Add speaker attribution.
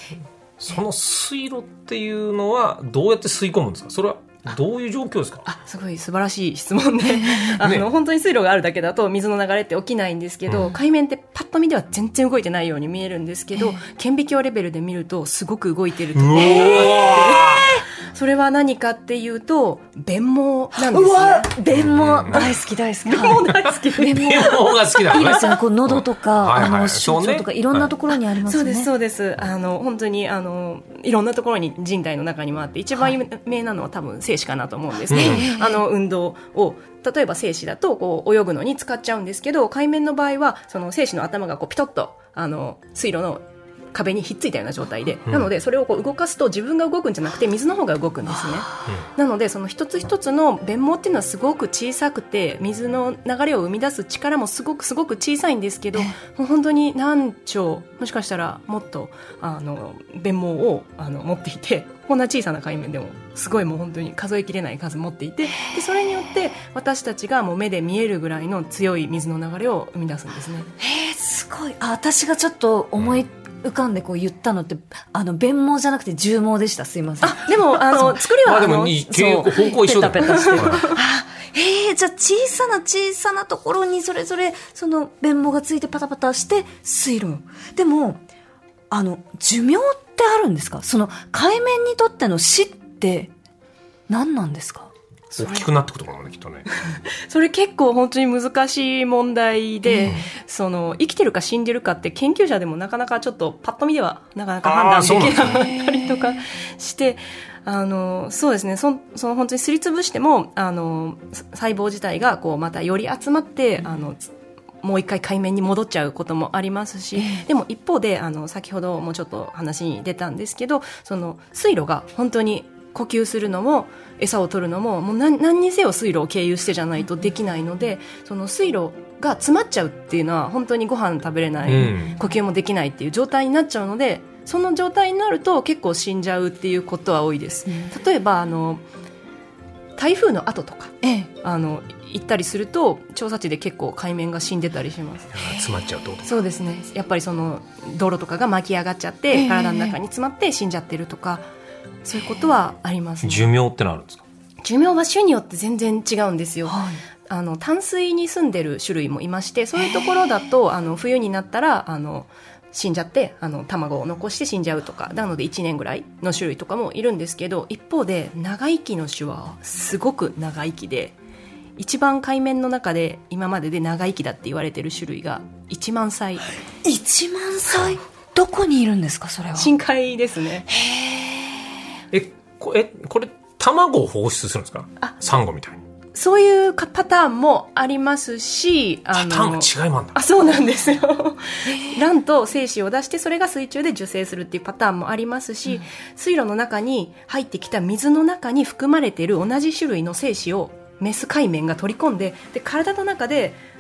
Speaker 1: その水路っていうのはどうやって吸い込むんですかそれはどういう状況ですか
Speaker 2: あすごい素晴らしい質問で、あの本当に水路があるだけだと水の流れって起きないんですけど、
Speaker 1: うん
Speaker 2: 海面ってパッと見では全然動いてないように見えるんですけど、顕微鏡レベルで見るとすごく動いてると
Speaker 1: うお
Speaker 2: それは何かっていうと弁毛なんです
Speaker 3: う
Speaker 2: ね
Speaker 3: わ弁
Speaker 1: う
Speaker 3: も
Speaker 1: ん
Speaker 3: 大好き大好き。
Speaker 2: もう大好き
Speaker 3: 弁も
Speaker 1: ー弁護が好きだ
Speaker 3: いいです
Speaker 1: ね
Speaker 3: よね。こう喉とか、
Speaker 1: はいはい
Speaker 3: あの
Speaker 1: そ
Speaker 3: 小
Speaker 1: うね
Speaker 3: 腸とかいろんなところにあります
Speaker 2: そ
Speaker 3: よ
Speaker 2: う
Speaker 3: ね。
Speaker 2: ですそうですあの本当にあのいろんなところに人体の中にもあって一番有名なのは多分精子かなと思うんですけど、
Speaker 1: う
Speaker 2: あの運動を例えば精子だとこう泳ぐのに使っちゃうんですけど海面の場合はその精子の頭がこうピトッとあの水路の壁にひっついたような状態で、
Speaker 1: うん
Speaker 2: なのでそれをこう動かすと自分が動くんじゃなくて水の方が動くんですね、なのでその一つ一つの弁毛っていうのはすごく小さくて水の流れを生み出す力もすごくすごく小さいんですけどもう本当に何兆もしかしたらもっとあの弁毛をあの持っていてこんな小さな海面でもすごいもう本当に数えきれない数持っていてでそれによって私たちがもう目で見えるぐらいの強い水の流れを生み出すん ですね。
Speaker 3: えーすごい。あ、私がちょっと思い浮かんでこう言ったのって、あの弁毛じゃなくて重毛でした。すいません。
Speaker 2: あでもあの作り
Speaker 1: ま
Speaker 2: は
Speaker 1: あで
Speaker 2: あ
Speaker 1: も
Speaker 2: の
Speaker 1: いい傾向
Speaker 2: そう
Speaker 1: 方向一緒だ
Speaker 2: ペタペタしてる
Speaker 3: えー、じゃあ小さな小さなところにそれぞれその弁毛がついてパタパタして水路。でも、あの、寿命ってあるんですかその海面にとっての死って何なんですか
Speaker 1: 大きくなってくところまできっとね
Speaker 2: それ結構本当に難しい問題で、その生きてるか死んでるかって研究者でもなかなかちょっとパッと見ではなかなか判
Speaker 1: あー
Speaker 2: 断できな かったりとかして。あのそうですねそんその本当にすりつぶしてもあの細胞自体がこうまたより集まってあのつもう一回海面に戻っちゃうこともありますし、でも一方であの先ほどもちょっと話に出たんですけどその水路が本当に呼吸するのも餌を取るのももう何何にせよ水路を経由してじゃないとできないのでその水路が詰まっちゃうっていうのは本当にご飯食べれない、
Speaker 1: うん
Speaker 2: 呼吸もできないっていう状態になっちゃうのでその状態になると結構死んじゃうっていうことは多いです。例えばあの台風の後とか
Speaker 4: ええ
Speaker 2: あの行ったりすると調査地で結構海面が死んでたりします
Speaker 1: 詰まっちゃうと。
Speaker 2: そうですねやっぱりその道路とかが巻き上がっちゃって、
Speaker 4: ええ
Speaker 2: 体の中に詰まって死んじゃってるとかそういうことはありますね、
Speaker 1: 寿命ってのあるんですか。
Speaker 2: 寿命は種によって全然違うんですよ、あの淡水に住んでる種類もいましてそういうところだとあの冬になったらあの死んじゃってあの卵を残して死んじゃうとかなので1年ぐらいの種類とかもいるんですけど一方で長生きの種はすごく長生きで一番海面の中で今までで長生きだって言われてる種類が1万歳
Speaker 3: 1万歳どこにいるんですかそれは
Speaker 2: 深海ですね
Speaker 1: え、こえ、これ卵を放出するんですか
Speaker 2: あ。
Speaker 1: サンゴみたいに。
Speaker 2: そういうかパターンもありますしあ
Speaker 1: パターンが違いもあんだ。
Speaker 2: あそうなんですよ卵と精子を出してそれが水中で受精するっていうパターンもありますし、水路の中に入ってきた水の中に含まれている同じ種類の精子をメス海面が取り込んでで体の中で